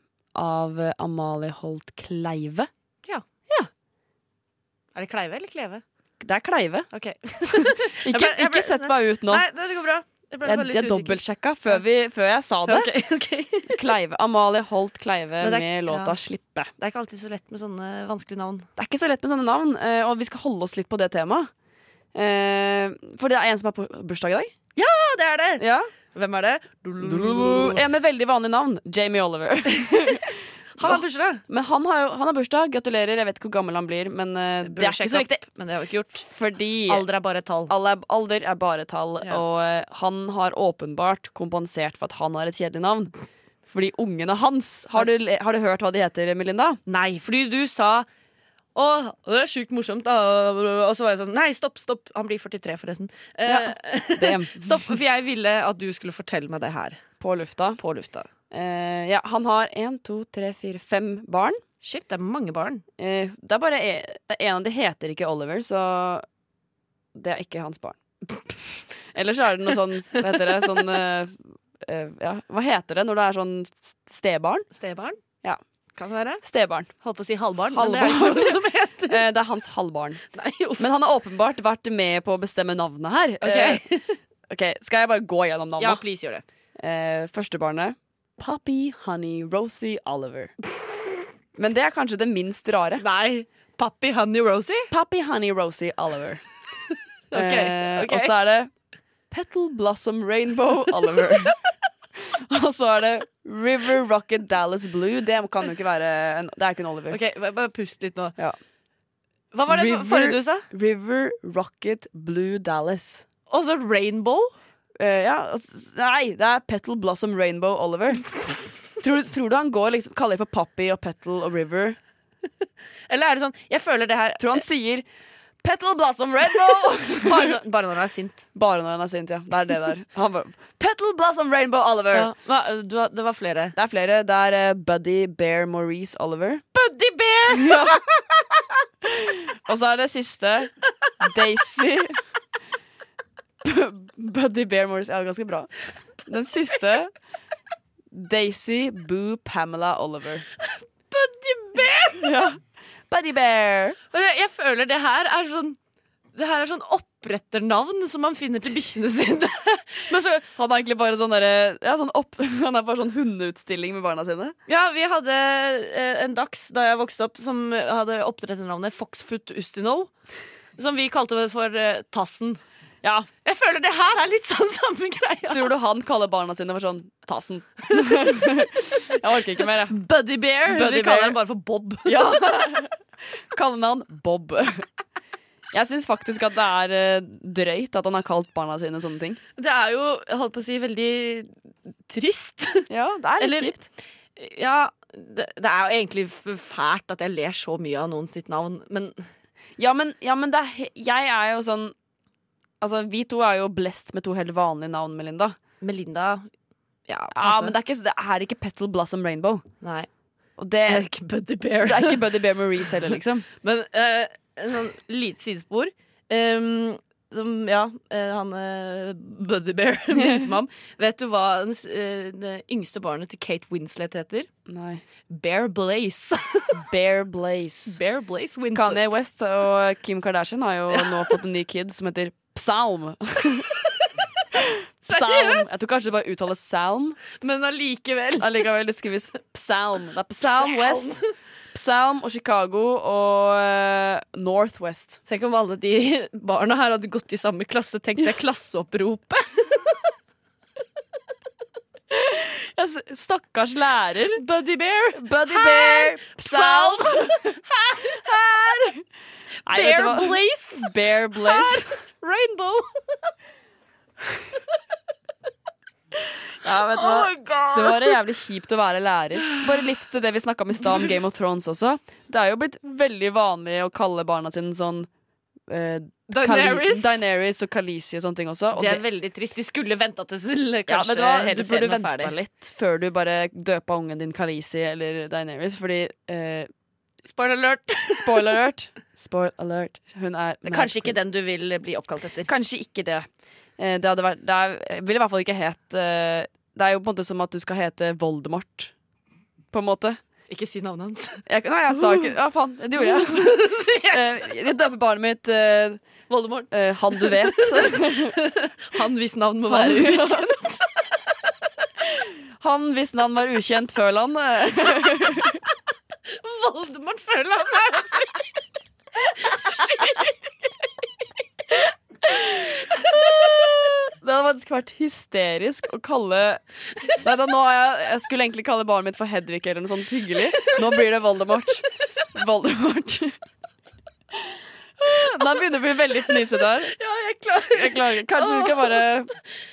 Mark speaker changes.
Speaker 1: av eh, Amalie Holt Kleive.
Speaker 2: Er det Kleive eller Kleve?
Speaker 1: Det er Kleive.
Speaker 2: Ok.
Speaker 1: Ikke,
Speaker 2: ble- jeg ble-
Speaker 1: ikke sett meg ut nå.
Speaker 2: Nei, det det går bra. Jeg ble
Speaker 1: Jeg,
Speaker 2: bare litt
Speaker 1: jeg
Speaker 2: usikker.
Speaker 1: dobbeltsjekka før, vi, før jeg sa det.
Speaker 2: Ok, ok.
Speaker 1: Kleive. Amalie Holt Kleive
Speaker 2: Men det er-
Speaker 1: med låta
Speaker 2: ja.
Speaker 1: 'Slippe'.
Speaker 2: Det er ikke alltid så lett med sånne vanskelige navn.
Speaker 1: Det er ikke så lett med sånne navn, eh, og vi skal holde oss litt på det temaet. Eh, For det er en som har på- bursdag i dag.
Speaker 2: Ja, det er det!
Speaker 1: Ja.
Speaker 2: Hvem er det?
Speaker 1: En med veldig vanlig navn. Jamie Oliver.
Speaker 2: Han har bursdag!
Speaker 1: Men han har, jo, han har bursdag. Gratulerer. Jeg vet ikke hvor gammel han blir, men eh, det er ikke så viktig.
Speaker 2: Men det har vi ikke gjort.
Speaker 1: Fordi
Speaker 2: Alder er bare et tall.
Speaker 1: alle er- alder er bare tall,
Speaker 2: Ja.
Speaker 1: og eh, han har åpenbart kompensert for at han har et kjedelig navn. Fordi ungene hans Har du, le- har du hørt hva de heter, Melinda?
Speaker 2: Nei, fordi du sa å, det er sjukt morsomt, da. Og så var jeg sånn Nei, stopp, stopp. Han blir 43, forresten. Eh,
Speaker 1: Dem.
Speaker 2: stopp, for jeg ville at du skulle fortelle meg det her
Speaker 1: På lufta.
Speaker 2: på lufta.
Speaker 1: Eh, ja, han har én, to, tre, fire, fem barn.
Speaker 2: Shit, det er mange barn.
Speaker 1: Eh, det er bare e- det er en av de heter ikke Oliver, så det er ikke hans barn. Eller så er det noe sånn Hva heter det? Sånn eh, eh, ja. Hva heter det når det er sånn stebarn?
Speaker 2: Stebarn?
Speaker 1: Ja.
Speaker 2: Kan det være?
Speaker 1: Stebarn.
Speaker 2: Holdt på å si halvbarn,
Speaker 1: Halvbarn.
Speaker 2: men det er jo noe som heter
Speaker 1: Eh, det er hans halvbarn.
Speaker 2: Nei, uff.
Speaker 1: Men han har åpenbart vært med på å bestemme navnet her. Eh,
Speaker 2: Ok.
Speaker 1: ok, Skal jeg bare gå gjennom
Speaker 2: Ja,
Speaker 1: navnet?
Speaker 2: please gjør det.
Speaker 1: Eh, første barnet Poppy Honey Rosie Oliver. Men det er kanskje det minst rare.
Speaker 2: Nei. Pappy Honey Rosie?
Speaker 1: Poppy Honey Rosie Oliver.
Speaker 2: Ok,
Speaker 1: Eh,
Speaker 2: ok.
Speaker 1: Og så er det Petal Blossom Rainbow Oliver. og så er det River Rocket Dallas Blue. Det kan jo ikke være en, Det er ikke en Oliver.
Speaker 2: Ok, bare- Bare pust litt nå.
Speaker 1: Ja.
Speaker 2: Hva var det
Speaker 1: River-
Speaker 2: forrige du sa?
Speaker 1: River Rocket Blue Dallas.
Speaker 2: Og så Rainbow?
Speaker 1: Eh, ja, og s- nei, det er Petal Blossom Rainbow Oliver. tror, du- tror du han går liksom kaller de for Poppy og Petal og River?
Speaker 2: Eller er det sånn Jeg føler det her
Speaker 1: Tror han sier Petal Blossom Rainbow!
Speaker 2: bare, når- bare når han er sint.
Speaker 1: Bare når han er sint, ja. Det er det der. Han bare Petal Blossom Rainbow Oliver!
Speaker 2: Hva, du, har- det var flere.
Speaker 1: Det er flere. Det er eh, Buddy Bear Maurice Oliver.
Speaker 2: Buddy Bear!
Speaker 1: Og så er det siste Daisy Bu- Buddy Bear Maurice. Ja, ganske bra. Den siste Daisy Boo Pamela Oliver.
Speaker 2: Buddy Bear!
Speaker 1: Ja. Buddy Bear.
Speaker 2: Og jeg, jeg føler det her er sånn Det her er sånn oppretternavn som man finner til bikkjene sine. Men så
Speaker 1: Han er egentlig bare sånn derre ja, sånn opp- Han er bare sånn hundeutstilling med barna sine.
Speaker 2: Ja, vi hadde eh, en dags da jeg vokste opp som hadde oppdretternavnet Foxfoot Ustino. Som vi kalte det for eh, Tassen.
Speaker 1: Ja,
Speaker 2: Jeg føler det her er litt sånn samme greia.
Speaker 1: Tror du han kaller barna sine for sånn Tassen? jeg orker ikke mer, jeg.
Speaker 2: Buddy Bear.
Speaker 1: Buddy
Speaker 2: vi kaller
Speaker 1: Bear.
Speaker 2: den bare for Bob.
Speaker 1: Ja. Kallenavn Bob. Jeg syns faktisk at det er eh, drøyt at han har kalt barna sine sånne ting.
Speaker 2: Det er jo, jeg holdt på å si, veldig trist.
Speaker 1: Ja, det er
Speaker 2: Eller- Ja, det, det er jo egentlig f- fælt at jeg ler så mye av noen sitt navn, men
Speaker 1: Ja, men, ja, men det er, he- jeg er jo sånn Altså, vi to er jo blest med to helt vanlige navn, Melinda.
Speaker 2: Melinda Ja,
Speaker 1: Ja, men det er ikke, det er ikke Petal Blossom Rainbow.
Speaker 2: Nei.
Speaker 1: Og det,
Speaker 2: Jeg Eh, er ikke Buddy Bear.
Speaker 1: det er ikke Buddy Bear Maurice heller, liksom.
Speaker 2: Men eh, en sånn lite sidespor ehm, Som, ja, eh, han eh, Buddy Bear minnet meg om. Vet du hva den, s- eh, det yngste barnet til Kate Winslet heter?
Speaker 1: Nei.
Speaker 2: Bear Blaze.
Speaker 1: Bear Blaze.
Speaker 2: Bear Blaze Winslet.
Speaker 1: Kanye West og Kim Kardashian har jo nå fått en ny kid som heter Psalm. Psalm. Jeg tror kanskje det bare uttales Salm.
Speaker 2: Men allikevel.
Speaker 1: Allikevel, det skrives Psalm. Det er Psalm
Speaker 2: Psalm.
Speaker 1: West. Psalm og Chicago og eh, Northwest.
Speaker 2: Tenk om alle de barna her hadde gått i samme klasse. Tenk deg klasseoppropet.
Speaker 1: Stakkars lærer.
Speaker 2: Buddy Bear.
Speaker 1: Buddy Bear, Psalm Nei, vet
Speaker 2: Bear
Speaker 1: du hva?
Speaker 2: Blaze.
Speaker 1: Bear Blaze.
Speaker 2: Rainbow.
Speaker 1: Ja, vet du hva?
Speaker 2: Oh my god.
Speaker 1: Det var jævlig kjipt å være lærer. Bare litt til det vi snakka om i stad om Game of Thrones også. Det er jo blitt veldig vanlig å kalle barna sine sånn eh, Kali-
Speaker 2: Daenerys.
Speaker 1: Daenerys og Kalisi og sånne ting også. Og
Speaker 2: Det er veldig trist. De skulle venta til
Speaker 1: ja,
Speaker 2: kanskje
Speaker 1: vet du hva?
Speaker 2: hele
Speaker 1: Du burde
Speaker 2: serien var
Speaker 1: venta
Speaker 2: ferdig.
Speaker 1: litt før du bare døpa ungen din Kalisi eller Daenerys, fordi eh,
Speaker 2: Spoiler alert.
Speaker 1: Spoiler alert! Spoil alert. Hun er
Speaker 2: Det er kanskje ikke den du vil bli oppkalt etter.
Speaker 1: Kanskje ikke det. Eh, Det, hadde vært, det er, ville i hvert fall ikke het eh, Det er jo på en måte som at du skal hete Voldemort, på en måte.
Speaker 2: Ikke si navnet hans.
Speaker 1: Jeg, nei, jeg sa ikke Ja, faen, det gjorde jeg. Eh, Jeg døper barnet mitt eh,
Speaker 2: Voldemort.
Speaker 1: eh, Han du vet.
Speaker 2: Han hvis navn må være ukjent.
Speaker 1: Han hvis navn var ukjent, føler han. eh.
Speaker 2: Voldemort føler han er altså
Speaker 1: Det hadde faktisk vært hysterisk å kalle Nei, da, nå har jeg, jeg skulle egentlig kalle barnet mitt for Hedvig eller noe sånt hyggelig. Nå blir det Voldemort. Voldemort. Nei, jeg begynner å bli veldig fnisete her.
Speaker 2: Ja, jeg klarer
Speaker 1: Jeg klarer ikke. Kanskje vi skal bare